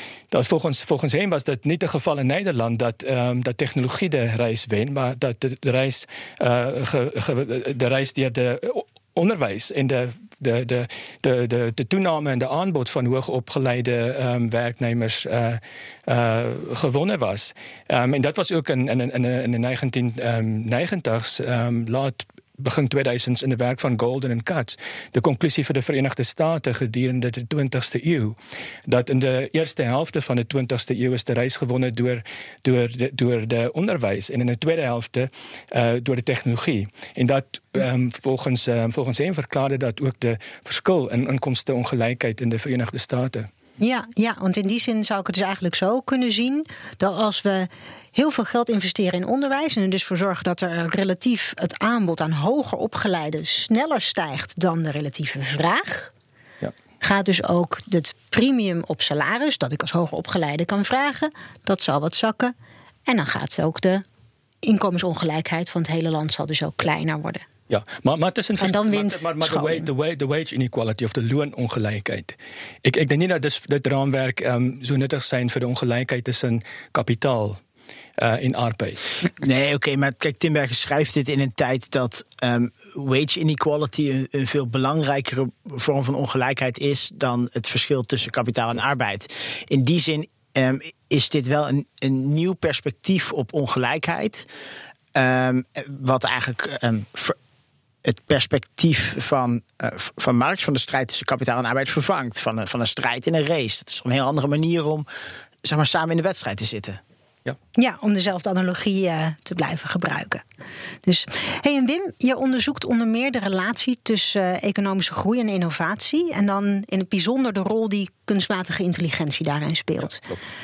Dat volgens, volgens hem was dat niet het geval in Nederland dat, um, dat technologie de reis wint, maar dat de, reis, de reis die de onderwijs en de, de, de, de, de, de toename en de aanbod van hoogopgeleide um, werknemers uh, uh, gewonnen was. Um, en dat was ook in, in, in, in de 1990s, um, laat begin 2000 in de werk van Golden en Katz. De conclusie voor de Verenigde Staten gedurende de 20e eeuw. Dat in de eerste helft van de 20e eeuw is de reis gewonnen door, door, de, door de onderwijs. En in de tweede helft uh, door de technologie. En dat um, volgens, um, volgens hem verklaarde dat ook de verschil in inkomstenongelijkheid in de Verenigde Staten. Ja, ja, want in die zin zou ik het dus eigenlijk zo kunnen zien dat als we heel veel geld investeren in onderwijs en er dus voor zorgen dat er relatief het aanbod aan hoger opgeleiden sneller stijgt dan de relatieve vraag, ja. gaat dus ook het premium op salaris dat ik als hoger opgeleide kan vragen, dat zal wat zakken. En dan gaat ook de inkomensongelijkheid van het hele land zal dus ook kleiner worden. Ja, maar, maar tussen en dan wint maar, maar, maar de, wage, de, wage inequality of de loonongelijkheid. Ik, ik denk niet dat dit, dit raamwerk um, zo nuttig zijn voor de ongelijkheid tussen kapitaal uh, in arbeid. Nee, oké, okay, maar kijk, Timberger schrijft dit in een tijd dat um, wage inequality een, een, veel belangrijkere vorm van ongelijkheid is dan het verschil tussen kapitaal en arbeid. In die zin um, is dit wel een, een nieuw perspectief op ongelijkheid. Um, wat eigenlijk het perspectief van, uh, van Marx, van de strijd tussen kapitaal en arbeid, vervangt. Van een, van een strijd in een race. Dat is een heel andere manier om zeg maar, samen in de wedstrijd te zitten. Ja, ja om dezelfde analogie uh, te blijven gebruiken. Dus, hey, en Wim, je onderzoekt onder meer de relatie tussen uh, economische groei en innovatie. En dan in het bijzonder de rol die kunstmatige intelligentie daarin speelt.